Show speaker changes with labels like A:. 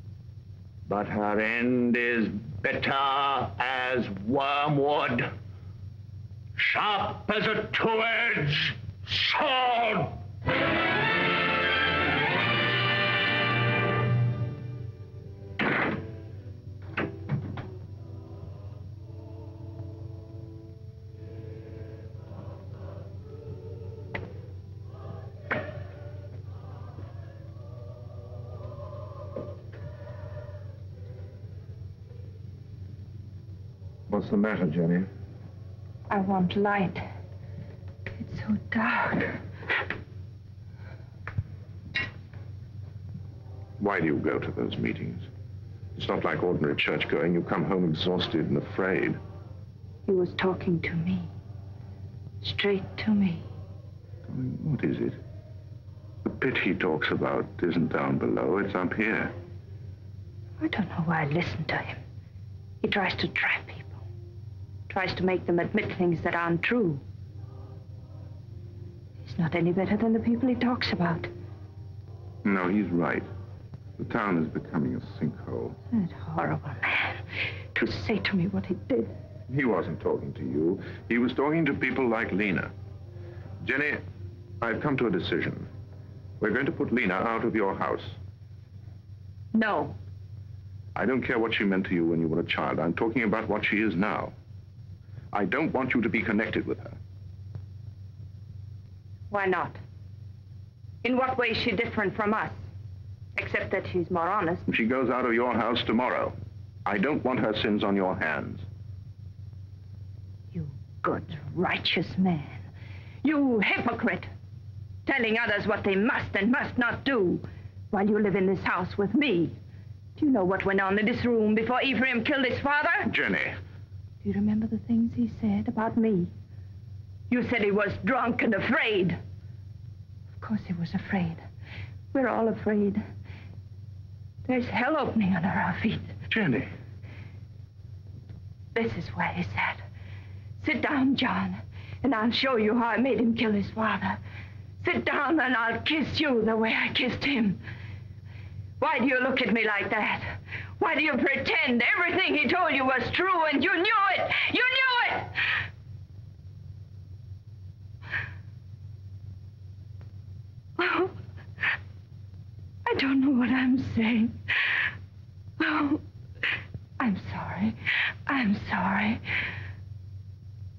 A: But her end is bitter as wormwood, sharp as a two-edged sword.
B: What's the matter, Jenny?
C: I want light. It's so dark.
B: Why do you go to those meetings? It's not like ordinary church going. You come home exhausted and afraid.
C: He was talking to me. Straight to me.
B: What is it? The pit he talks about isn't down below, it's up here.
C: I don't know why I listen to him. He tries to trap people. Tries to make them admit things that aren't true. He's not any better than the people he talks about.
B: No, he's right. The town is becoming a sinkhole.
C: That horrible man. To say to me what he did.
B: He wasn't talking to you. He was talking to people like Lena. Jenny, I've come to a decision. We're going to put Lena out of your house.
C: No.
B: I don't care what she meant to you when you were a child. I'm talking about what she is now. I don't want you to be connected with her.
C: Why not? In what way is she different from us? Except that she's more honest.
B: She goes out of your house tomorrow. I don't want her sins on your hands.
C: You good, righteous man. You hypocrite. Telling others what they must and must not do while you live in this house with me. Do you know what went on in this room before Ephraim killed his father?
B: Jenny.
C: Do you remember the things he said about me? You said he was drunk and afraid. Of course he was afraid. We're all afraid. There's hell opening under our feet.
B: Jenny.
C: This is where he sat. Sit down, John, and I'll show you how I made him kill his father. Sit down and I'll kiss you the way I kissed him. Why do you look at me like that? Why do you pretend everything he told you was true and you knew it? You knew it! Oh, I don't know what I'm saying. Oh, I'm sorry. I'm sorry.